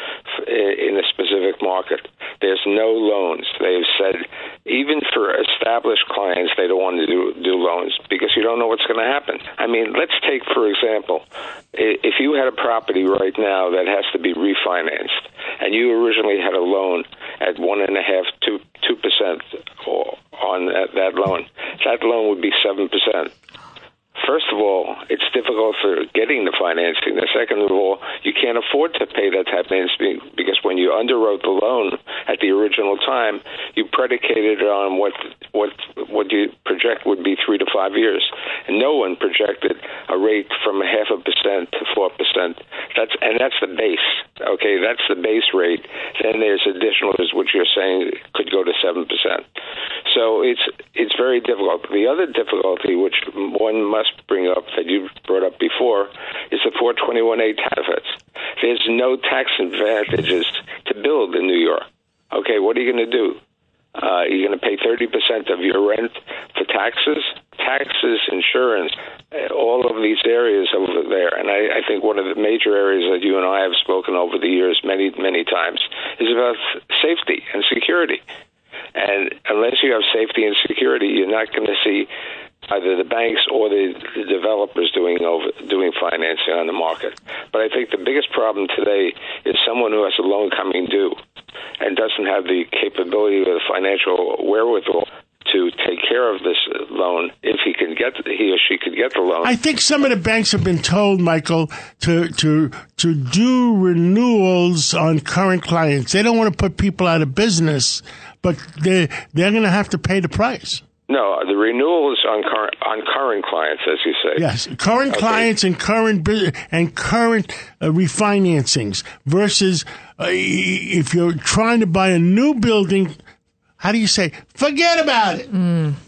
in a specific market. There's no loans. They've said even for established clients, they don't want to do, do loans because you don't know what's going to happen. I mean, let's take for example, if you had a property right now that has to be refinanced, and you originally had a loan at one and a half, two two percent on that, that loan, that loan would be seven percent. First of all, it's difficult for getting the financing. The second of all, you can't afford to pay that type of financing because when you underwrote the loan at the original time, you predicated it on what what what you project would be three to five years, and no one projected a rate from half a percent to four percent. That's and that's the base. Okay, that's the base rate. Then there's additional, what you're saying, could go to seven percent. So it's it's very difficult. The other difficulty, which one must bring up that you brought up before, is the 421A benefits. There's no tax advantages to build in New York. Okay, what are you going to do? Uh, you're going to pay 30% of your rent for taxes, taxes, insurance, all of these areas over there. And I, I think one of the major areas that you and I have spoken over the years many, many times is about safety and security. And unless you have safety and security, you're not going to see either the banks or the, the developers doing over doing financing on the market. But I think the biggest problem today is someone who has a loan coming due and doesn't have the capability or the financial wherewithal to take care of this loan if he can get he or she could get the loan. I think some of the banks have been told, Michael, to to to do renewals on current clients. They don't want to put people out of business, but they they're going to have to pay the price. No, the renewal is on current on current clients, as you say. Yes, current Okay. clients and current and current uh, refinancings versus uh, if you're trying to buy a new building. How do you say? Forget about it.